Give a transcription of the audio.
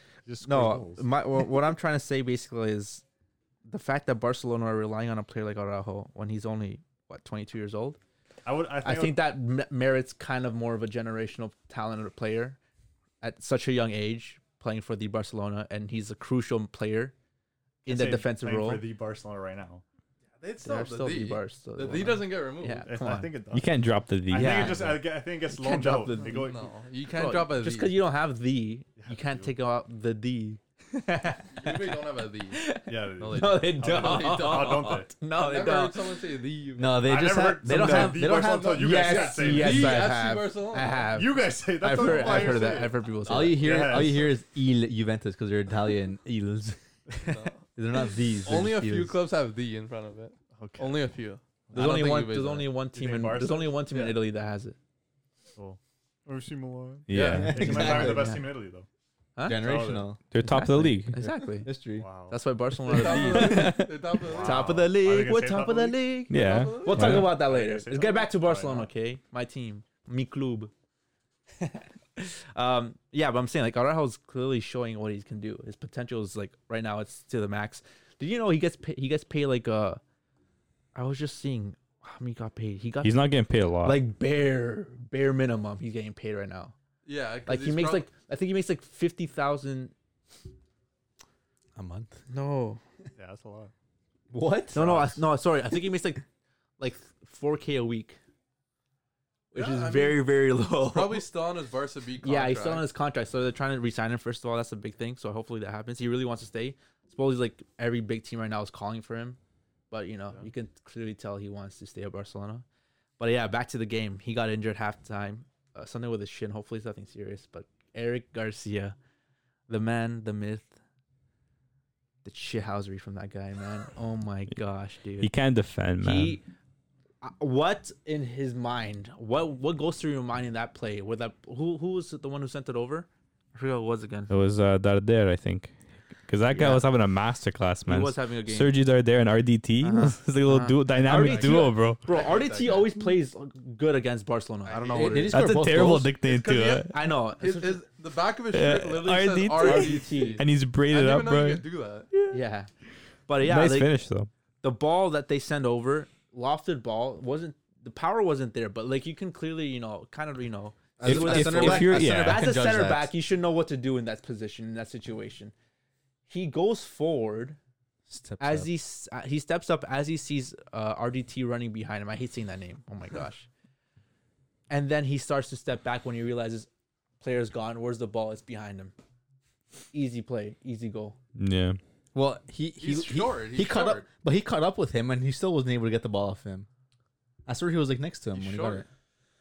Just No, scores goals. my, wha- what I'm trying to say basically is the fact that Barcelona are relying on a player like Araujo when he's only what 22 years old. I would I think, I think that m- merits kind of more of a generational talented player at such a young age playing for the Barcelona, and he's a crucial player in the that defensive role. for the Barcelona right now. It's They're still the D. Bars, so The why D not? doesn't get removed. Yeah, If- come I on. think it does. You can't drop the D. I think Yeah. it just I, get- I think it gets You can't loaned drop out. the- They go- No, you can't Well, drop a just D. because you don't have the, you have can't to. take out the D. Usually don't have a D. Yeah, they No, do. they No, they don't. don't. Oh, don't No, I they never heard don't. someone say the. No, they I just never have, heard they don't someone have say they the don't Barcelona have. until you guys yes, said it. yes, The I FC have. Barcelona. I have. You guys say that's I've what the heard. I've heard players of that. say. I've heard people say. All that. you hear, all you Yes. hear is Il Juventus because they're Italian Ils. they're not these. they're Only a just few Ils. clubs have the in front of it. Okay. Only a few. I There's don't only think one. Juve's There's done only it. one team think in. Barca? There's only one team in Yeah. Italy that has it. Cool. AC Milan. Yeah. AC Milan are the Exactly, best yeah. team in Italy though. Huh? Generational They're top of the Exactly. league. Exactly. history. Wow. That's why Barcelona They're are the top of the league. They're top of the Wow. league. top of Are the they league. gonna We're say top of the league. Yeah. Top of the We'll league. talk Why not? about that Why later. not? Let's get back to Why Barcelona, not? okay? My team, mi club. um, yeah, but I'm saying like Araujo's clearly showing what he can do. His potential is like right now it's to the max. Did you know he gets pay, he gets paid like uh I was just seeing how many got paid. He got He's not getting paid a lot. like bare bare minimum he's getting paid right now. Yeah, 'cause Like he he's makes from- like I think he makes like fifty thousand. A month. No, Yeah, that's a lot. What? no, no, I, no. Sorry, I think he makes like like four k a week, which Yeah, is I mean, very very low. probably still on his Barca B contract. Yeah, he's still on his contract, so they're trying to resign him. First of all, that's a big thing. So hopefully that happens. He really wants to stay. Suppose like every big team right now is calling for him, but you know Yeah. you can clearly tell he wants to stay at Barcelona. But yeah, back to the game. He got injured halftime, uh, something with his shin. Hopefully it's nothing serious. But Eric Garcia, the man, the myth, the shithousery from that guy, man. Oh my gosh, dude. he can't defend, man. He, uh, what in his mind? What what goes through your mind in that play? Where that who who was the one who sent it over? I forgot who it was again. it was uh, Darder, I think. Because that guy Yeah. was having a masterclass, man. He was having a game. Sergi Darder and RDT. Uh-huh. It's like a little Uh-huh. duo, dynamic RDT. duo, bro. Bro, I hate that RDT guy. always plays good against Barcelona. I don't know. They- What they it is. scored That's a both terrible goals. nickname, It's 'cause too. he eh? I know. His, It's- his, the back of his Yeah, shirt literally RDT. says RDT. And he's I didn't braided up, even know bro. you could do that. yeah, but yeah, nice like, finish, though. the ball that they send over, lofted ball, wasn't the power wasn't there. But like you can clearly, you know, kind of, you know, If- with a if- center if back- you're- a center yeah. back- I as can a judge center that. back, you should know what to do in that position, in that situation. He goes forward. Steps as up. he s- uh, he steps up as he sees uh, RDT running behind him. I hate seeing that name. Oh my gosh. And then he starts to step back when he realizes player's gone. Where's the ball? It's behind him. Easy play, easy goal. Yeah. Well, he he He's he, short, he he's caught up, short. but he caught up with him, and he still wasn't able to get the ball off him. I swear he was like next to him He's when he got short. it.